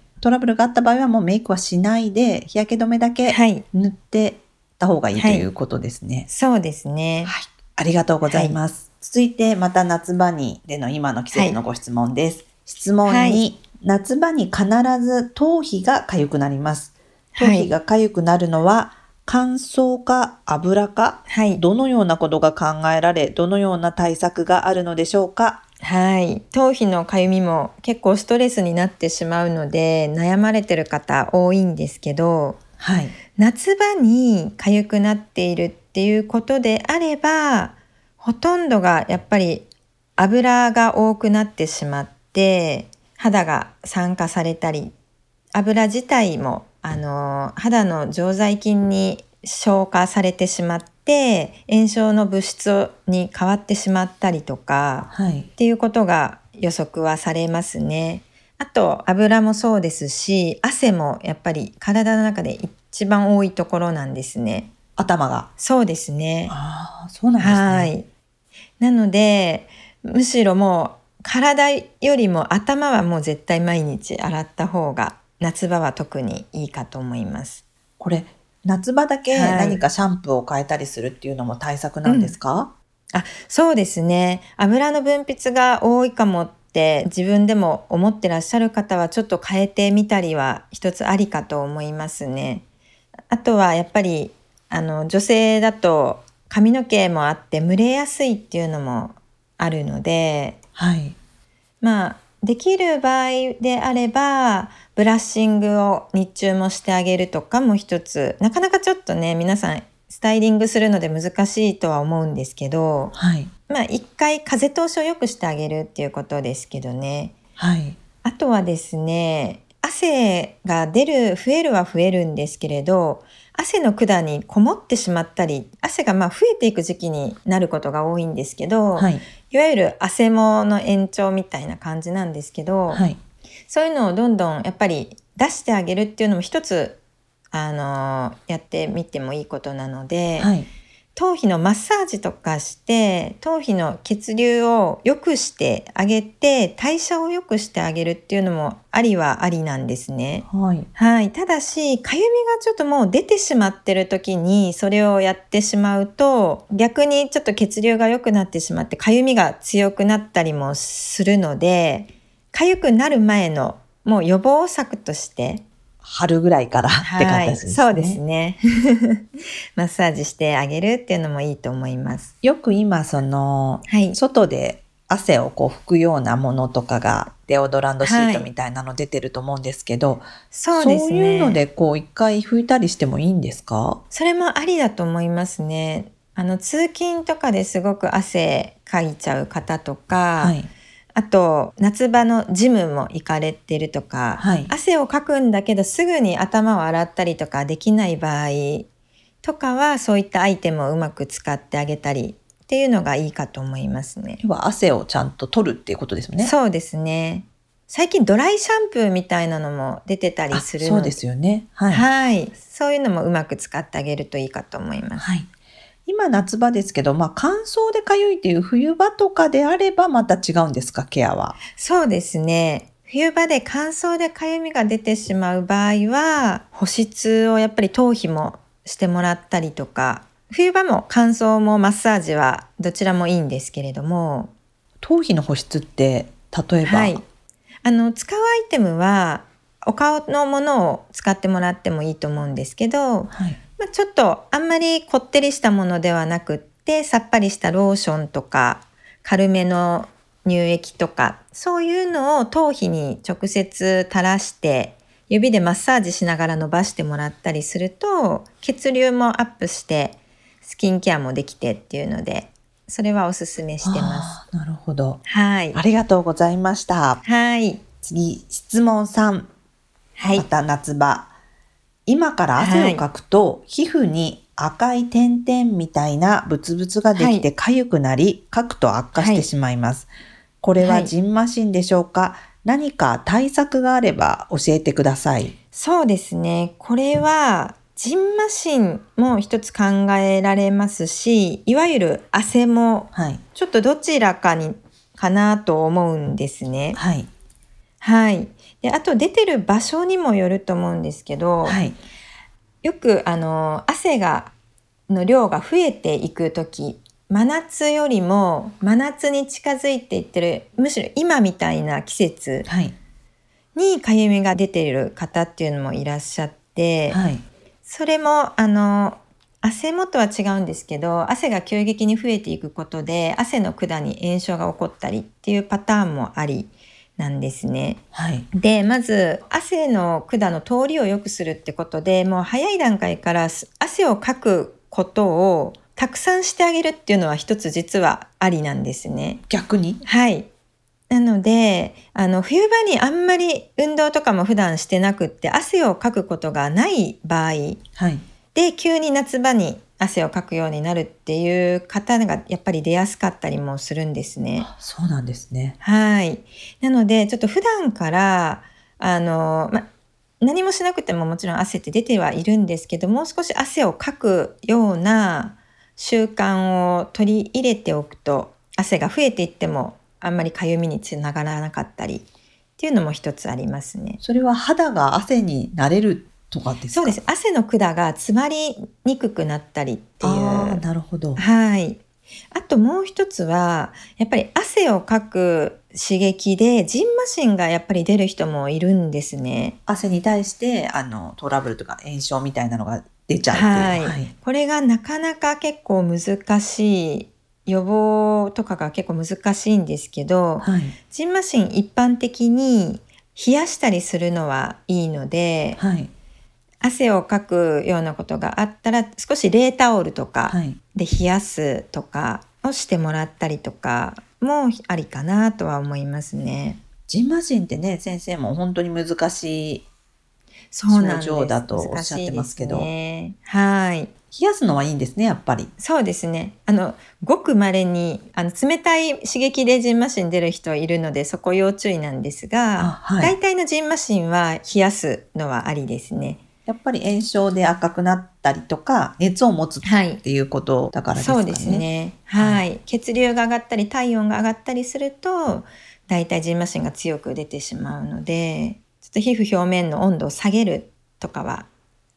トラブルがあった場合はもうメイクはしないで日焼け止めだけはい。塗ってた方がいいとはいいうことですね。そうですね。はい。ありがとうございます。続いてまた夏場にでの今の季節のご質問です。質問に、はい夏場に必ず頭皮が痒くなります。頭皮が痒くなるのは、乾燥か油か、はい。どのようなことが考えられ、どのような対策があるのでしょうか？はい。頭皮のかゆみも結構ストレスになってしまうので、悩まれてる方多いんですけど、はい。夏場に痒くなっているっていうことであれば、ほとんどがやっぱり油が多くなってしまって、肌が酸化されたり、油自体も、あの、肌の常在菌に消化されてしまって、炎症の物質に変わってしまったりとか、はい。っていうことが予測はされますね。あと油もそうですし汗もやっぱり体の中で一番多いところなんですね。頭が。そうですね。ああ、そうなんですね。はい。なのでむしろもう体よりも頭はもう絶対毎日洗った方が夏場は特にいいかと思います。これ、夏場だけはい何かシャンプーを変えたりするっていうのも対策なんですか、あそうですね油の分泌が多いかもって自分でも思ってらっしゃる方はちょっと変えてみたりは一つありかと思いますね。あとはやっぱりあの女性だと髪の毛もあって蒸れやすいっていうのもあるのではい。まあできる場合であればブラッシングを日中もしてあげるとかも一つなかなかちょっとね皆さんスタイリングするので難しいとは思うんですけどはい。まあ一回風通しを良くしてあげるっていうことですけどね。はい。あとはですね、汗が出る、増えるは増えるんですけれど、汗の管にこもってしまったり、汗がまあ増えていく時期になることが多いんですけど、、はいい。わゆる汗もの延長みたいな感じなんですけど、はい。そういうのをどんどんやっぱり出してあげるっていうのも一つ、あのやってみてもいいことなので、はい。頭皮のマッサージとかして頭皮の血流を良くしてあげて代謝を良くしてあげるっていうのもありはありなんですね。はい。はい。ただし、かゆみがちょっともう出てしまってる時にそれをやってしまうと逆にちょっと血流が良くなってしまってかゆみが強くなったりもするのでかゆくなる前のもう予防策として春ぐらいからって形ですね。そうですね。マッサージしてあげるっていうのもいいと思います。よく今、その、はい。外で汗をこう拭くようなものとかが、デオドラントシートみたいなの出てると思うんですけど、そうですね。いうので、こう、一回拭いたりしてもいいんですか？それもありだと思いますね。あの通勤とかですごく汗かいちゃう方とか、はい。あと夏場のジムも行かれてるとか、はい汗をかくんだけどすぐに頭を洗ったりとかできない場合とかはそういったアイテムをうまく使ってあげたりっていうのがいいかと思いますね。要は汗をちゃんと取るっていうことですよね。そうですね。最近ドライシャンプーみたいなのも出てたりあするのそうですよね。はい。はい。そういうのもうまく使ってあげるといいかと思います。はい。今夏場ですけど、まあ乾燥でかゆいっていう冬場とかであればまた違うんですか、ケアは。そうですね。冬場で乾燥でかゆみが出てしまう場合は保湿をやっぱり頭皮もしてもらったりとか冬場も乾燥もマッサージはどちらもいいんですけれども頭皮の保湿って、例えば、はいあの使うアイテムはお顔のものを使ってもらってもいいと思うんですけど、はい。まあ、ちょっとあんまりこってりしたものではなくってさっぱりしたローションとか軽めの乳液とかそういうのを頭皮に直接垂らして指でマッサージしながら伸ばしてもらったりすると血流もアップしてスキンケアもできてっていうのでそれはおすすめしてます。なるほど。はいあ。りがとうございました。はい。次、質問3。はいま。た夏場。今から汗をかくと、皮膚に赤い点々みたいなブツブツができて痒くなり、かくと悪化してしまいます。これははいジンマシンでしょうか、何か対策があれば教えてください。そうですね。これは、ジンマシンも一つ考えられますし、いわゆる汗も、はい。ちょっとどちらかに、かなと思うんですね。はい。はい。で、あと出てる場所にもよると思うんですけど、はい。よく、あの、汗が、の量が増えていくとき、真夏よりも真夏に近づいていってる、むしろ今みたいな季節はい。にかゆみが出ている方っていうのもいらっしゃって、はい。それもあの汗もとは違うんですけど汗が急激に増えていくことで汗の管に炎症が起こったりっていうパターンもありなんですね。はい。でまず汗の管の通りを良くするってことでもう早い段階からす汗をかくことをたくさんしてあげるっていうのは一つ実はありなんですね。逆に？はい。なので、あの、冬場にあんまり運動とかも普段してなくって、汗をかくことがない場合はい。で、急に夏場に汗をかくようになるっていう方がやっぱり出やすかったりもするんですね。あそうなんですね。はい。なので、ちょっと普段から、あの、ま、何もしなくてももちろん汗って出てはいるんですけど、もう少し汗をかくような習慣を取り入れておくと、汗が増えていってもあんまりかゆみにつながらなかったりっていうのも一つありますね。それは肌が汗になれるとかですか？そうです。汗の管が詰まりにくくなったりっていう。なるほど。はい。あともう一つは、やっぱり汗をかく刺激で、ジンマシンがやっぱり出る人もいるんですね。汗に対して、あの、トラブルとか炎症みたいなのが出ちゃう。はいはい。これがなかなか結構難しい、予防とかが結構難しいんですけど、はい。ジンマシン一般的に冷やしたりするのはいいので、はい。汗をかくようなことがあったら少し冷タオルとか、はい。で冷やすとかをしてもらったりとかもありかなとは思いますね。ジンマシンってね、先生も本当に難しい。症状だとおっしゃってますけどねはい。冷やすのはいいんですね、やっぱり。そうですね。あの、ごく稀に、あの、冷たい刺激でジンマシン出る人いるので、そこ要注意なんですが、あはい大体のジンマシンは冷やすのはありですね。やっぱり炎症で赤くなったりとか、熱を持つっはい。ていうことだからですかね。そうですね。はい。血流が上がったり、体温が上がったりすると、大体ジンマシンが強く出てしまうので、ちょっと皮膚表面の温度を下げるとかは